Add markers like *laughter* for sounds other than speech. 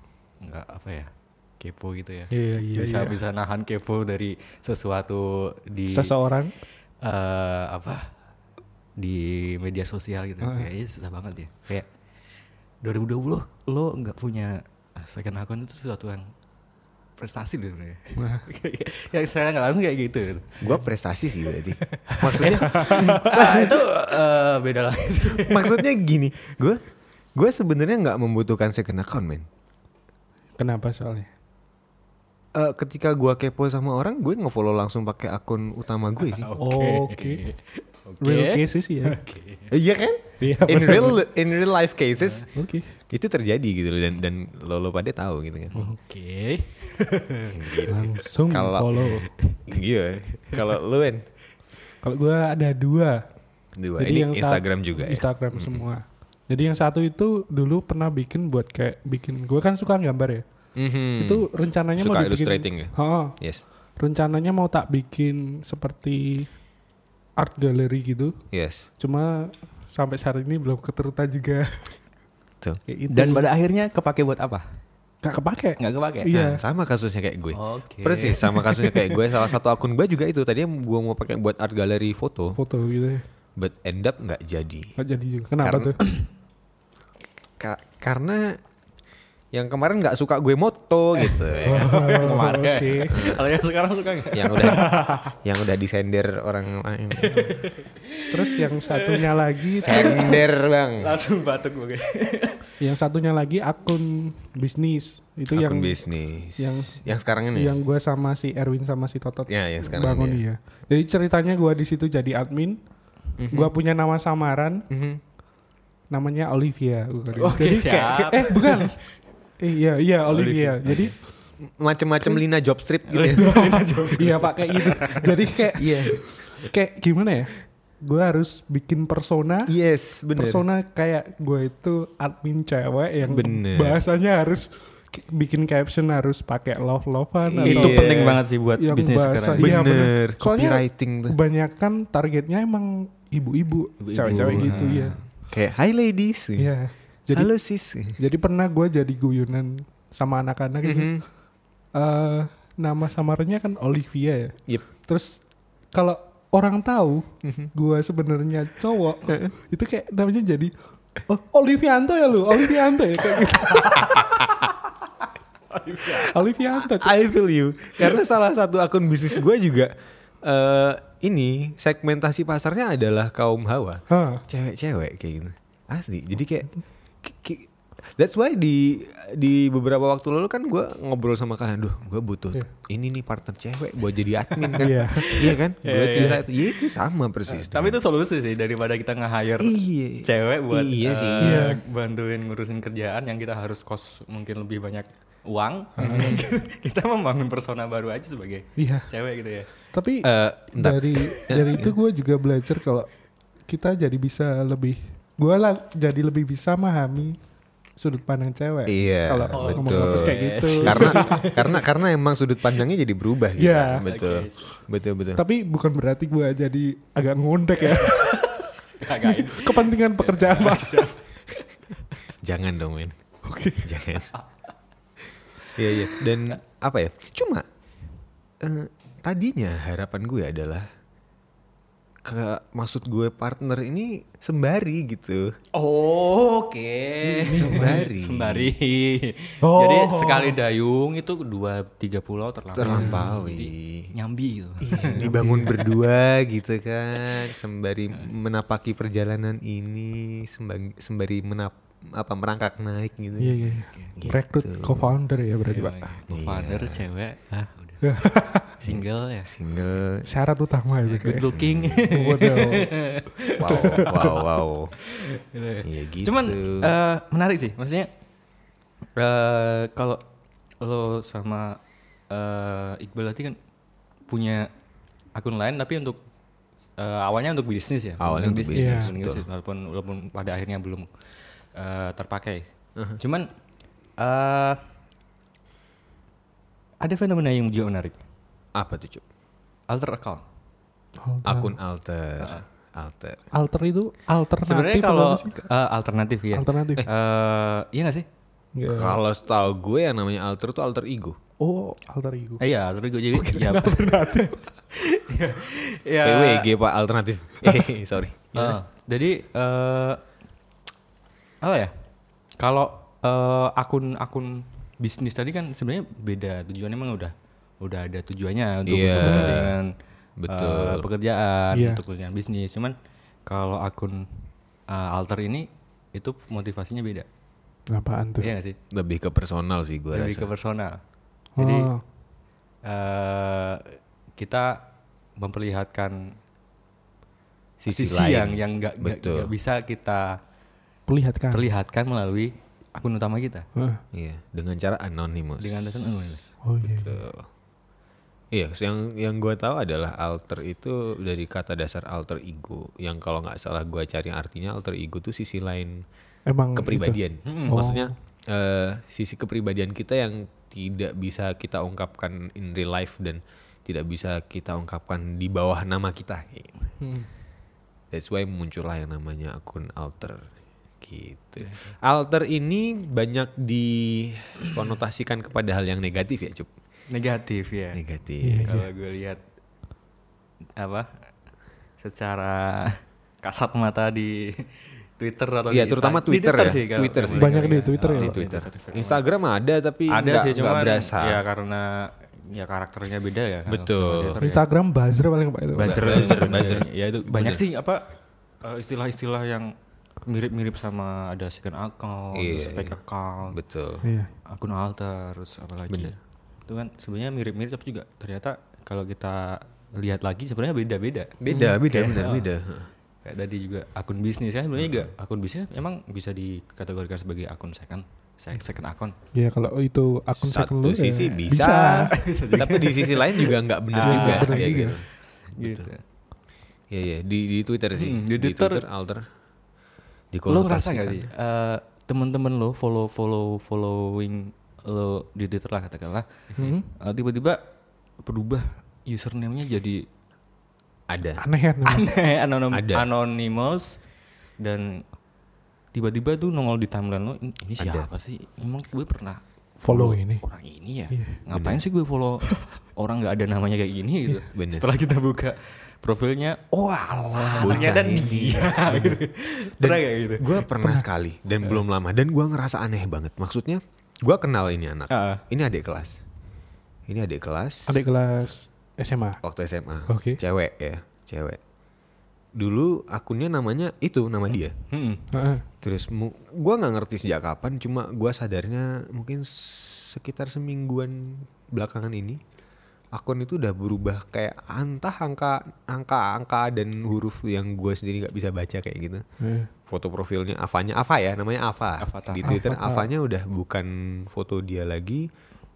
nggak apa ya kepo gitu ya? Iya iya. bisa iya. bisa nahan kepo dari sesuatu di Seseorang eh, apa di media sosial gitu kayaknya susah banget ya kayak 2020 lo nggak punya second account itu sesuatu yang prestasi gitu sebenarnya *laughs* yang saya nggak langsung kayak gitu Gua prestasi sih berarti. *laughs* Maksudnya Ah, itu eh, beda lagi sih. maksudnya gini, gua gua sebenarnya nggak membutuhkan second account, men. kenapa soalnya? Eh, ketika gua kepo sama orang, gue ngefollow langsung pakai akun utama gue *laughs* sih. Oh, Oke. Real cases ya. Iya kan? Iya, In real in real life cases Oke. Iya. itu terjadi gitu loh, dan dan lo lo pada tahu gitu Hmm. kan. oke Langsung Kalau- follow. *laughs* Iya. Kalau lu Wen? Kalau gua ada dua. Dua. Jadi Ini yang saat- Instagram juga ya. Instagram semua. Jadi yang satu itu dulu pernah bikin buat kayak bikin gue kan suka gambar ya. Mhm. Itu rencananya mau Suka dibikin. illustrating ya? Ha-ha. Yes. rencananya mau tak bikin seperti art gallery gitu. Yes. Cuma sampai saat ini belum keterutan juga. Tuh. Kayak itu. dan pada akhirnya kepake buat apa nggak kepake. nggak kepake Iya. Nah, sama kasusnya kayak gue. Oke. Persis sama kasusnya kayak gue. Salah satu akun gue juga itu. Tadi gue mau pakai buat art gallery foto, Foto gitu ya. but end up nggak jadi. *laughs* Nggak jadi juga. Kenapa Karena- tuh? Ka- karena yang kemarin nggak suka gue moto gitu *laughs* ya. Kemarin. Oh, Oke. Kalau yang sekarang suka nggak? yang udah yang udah disender orang lain Terus yang satunya lagi, kan- sender bang Langsung batuk gue. yang satunya lagi akun bisnis itu akun yang bisnis yang, yang- sekarang ini ya? yang gue sama si Erwin sama si Totot Ya, yang sekarang bangun ini dia. Jadi ceritanya gue di situ jadi admin, gue punya nama samaran, Mhm. namanya Olivia. Oke, Jadi kayak- siap. kayak- eh bukan, Eh, iya iya Olivia. Jadi macem-macem Lina job strip gitu *laughs* ya. *laughs* iya pak kayak gitu. Jadi kayak Iya. kayak gimana ya? Gue harus bikin persona. Yes, Iya, bener. persona kayak gue itu admin cewek yang Bener. bahasanya harus k- bikin caption harus pakai love lovean Iya. atau Itu penting banget sih buat yang bisnis bahasa sekarang. iya, Bener, Soalnya copywriting tuh. kebanyakan targetnya emang ibu-ibu, Ibu-ibu. cewek-cewek gitu Ah. ya. Kayak hi ladies. Iya. Jadi Iya. Halo sis. jadi pernah gue jadi guyunan sama anak-anak gitu. Mhm. Eh, nama samarannya kan Olivia ya. Yep. Terus kalau orang tahu gua sebenarnya cowok, itu kayak namanya jadi oh, Olivianto ya lu, Olivianto ya kayak gitu. Olivianto. cuy. I feel you. Karena salah satu akun bisnis gue juga eh ini segmentasi pasarnya adalah kaum hawa. Hah. Cewek-cewek kayak gitu. Asli. Jadi kayak ki- ki- That's why di di beberapa waktu lalu kan gue ngobrol sama kalian, duh gue butuh Iya. ini nih partner cewek buat jadi admin kan, Iya. iya kan, gue Iya, iya. cerita itu, ya itu sama persis. Tapi itu solusi sih daripada kita nge-hire Iya. cewek buat Iya sih. eh, Iya. bantuin ngurusin kerjaan yang kita harus kos mungkin lebih banyak uang. *laughs* kita membangun persona baru aja sebagai Hmm. Iya. cewek gitu ya. Tapi Eh, bentar. dari dari itu gue juga belajar kalau kita jadi bisa lebih gue lah jadi lebih bisa memahami sudut pandang cewek. Iya, Kalau betul. ngomong ngapus kayak gitu. *laughs* karena karena karena emang sudut pandangnya jadi berubah gitu. Iya. kan. Betul. Oke, yes, Betul betul. Tapi bukan berarti gue jadi agak ngondek ya. Kagain. *laughs* *laughs* Kepentingan pekerjaan pak. Jangan dong, Win. Oke. *laughs* Jangan. Iya iya. Dan apa ya? Cuma eh, tadinya harapan gue adalah ke maksud gue partner ini sembari gitu. Oke. Sembari. Sembari. Oh. Jadi sekali dayung itu dua tiga pulau terlampau. Terlampaui. Nyambi gitu. Iya. *laughs* Dibangun berdua gitu kan, sembari menapaki perjalanan ini, sembari, sembari menap apa merangkak naik gitu. Iya iya. Gitu. Rekrut co-founder ya berarti Iya, pak. Father Iya. cewek. Ah, *laughs* udah. Single ya. Single. Syarat utama ya, itu. Good looking. Iya. Waduh. Wow, wow, *laughs* wow. Iya gitu. Cuman eh, menarik sih, maksudnya eh, kalau lo sama eh, Iqbal tadi kan punya akun lain tapi untuk eh, awalnya untuk bisnis ya. Awalnya untuk bisnis, untuk bisnis, walaupun walaupun pada akhirnya belum eh, terpakai. Uh-huh. Cuman eh, ada fenomena yang juga menarik. apa tuh cup? Alter account. *laughs* Akun alter, alter. oh. Alter itu alternatif. Sebenarnya apa kalau sih? eh, alternatif ya. Alternatif. Eh, iya gak sih? Iya. Kalau setahu gue yang namanya alter tuh alter ego. Oh alter ego. Eh, Iya, terus gue jadi ya, *laughs* alternatif. Iya. ya, PWG pak alternatif. *laughs* Eh, Sorry. Eh, jadi eh apa ya? Kalau eh, akun-akun bisnis tadi kan sebenarnya beda tujuannya emang udah udah ada tujuannya untuk Iya, kepentingan, eh, betul. pekerjaan Iya. untuk kepentingan bisnis. Cuman kalau akun eh, alter ini itu motivasinya beda. Apaan tuh? Iya gak sih? Lebih ke personal sih gue Lebih rasa. ke personal. Oh. Jadi eh kita memperlihatkan Sisi sisi, lain. yang yang nggak nggak- Betul. Nah. nggak bisa kita Perlihatkan. perlihatkan melalui akun utama kita Hah. Iya, dengan cara anonymous. dengan dasar anonymous. Oh iya. Betul. Iya, yang yang gue tahu adalah alter itu dari kata dasar alter ego. Yang kalau nggak salah gue cari artinya alter ego tuh sisi lain Hmm, Emang Gitu. kepribadian. Mm, Maksudnya oh. eh, sisi kepribadian kita yang tidak bisa kita ungkapkan in real life dan tidak bisa kita ungkapkan di bawah nama kita. gitu. Hmm. That's why muncullah yang namanya akun alter gitu. Alter ini banyak dikonotasikan kepada hal yang negatif ya, Cup. Negatif ya. Negatif. Kalau gue lihat apa secara kasat mata di Twitter atau Iya, di terutama Insta- di Twitter, ya. sih kalau- Twitter sih. Iya, Banyak di Twitter ya. di Kalau Twitter. Instagram ada tapi Iya, Ada nggak- sih nggak cuman berasa. ya karena ya karakternya beda ya. kalau Betul. sama Twitter ya. Instagram buzzer paling pak itu. buzzer buzzer ya itu banyak sih apa eh, istilah-istilah yang mirip-mirip sama ada second account, Iya, terus fake account, Betul. Iya. akun alter, terus apa lagi? Itu kan sebenarnya mirip-mirip tapi juga ternyata kalau kita lihat lagi sebenarnya beda-beda. Beda, beda, benar, beda. Kayak tadi juga akun bisnis kan sebenarnya juga akun bisnis emang bisa dikategorikan sebagai akun second, sec- second account. Iya kalau itu akun second Satu lu ya. sisi *laughs* bisa, tapi di sisi lain juga nggak benar Iya, juga. benar kayak juga. gitu. Gitu. Iya, iya, di di Twitter sih. Hmm, di Twitter. alter. lo ngerasa kan. gak sih eh, temen-temen lo follow follow following lo di Twitter lah katakanlah Hmm. eh, tiba-tiba berubah username-nya jadi *laughs* Ada. Aneh kan. memang. aneh anonim Ada. anonymous dan tiba-tiba tuh nongol di timeline lo "Ini- ini siapa sih emang gue pernah Follow ini. orang ini ya Iya, ngapain sih gue follow orang nggak ada namanya kayak gini gitu bener. setelah kita buka profilnya oh alah Bocah ternyata ini. Iya. dia *laughs* gitu Dan pernah kayak *laughs* gitu Gue Iya. pernah sekali dan Iya. belum lama dan gue ngerasa aneh banget. Maksudnya gue kenal ini anak. Ah. Ini adik kelas. Ini adik kelas. Iya. Adik kelas SMA. Waktu SMA. Oke. Cewek ya, cewek. Dulu akunnya namanya itu nama dia. Hmm. Heeh. Terus mu, gue nggak ngerti sejak kapan, cuma gue sadarnya mungkin sekitar semingguan belakangan ini akun itu udah berubah kayak entah angka angka angka dan huruf yang gue sendiri nggak bisa baca kayak gitu. Iya. Foto profilnya Avanya Ava ya, namanya Ava. Avatar. Di Twitter Avatar. Avanya udah bukan foto dia lagi.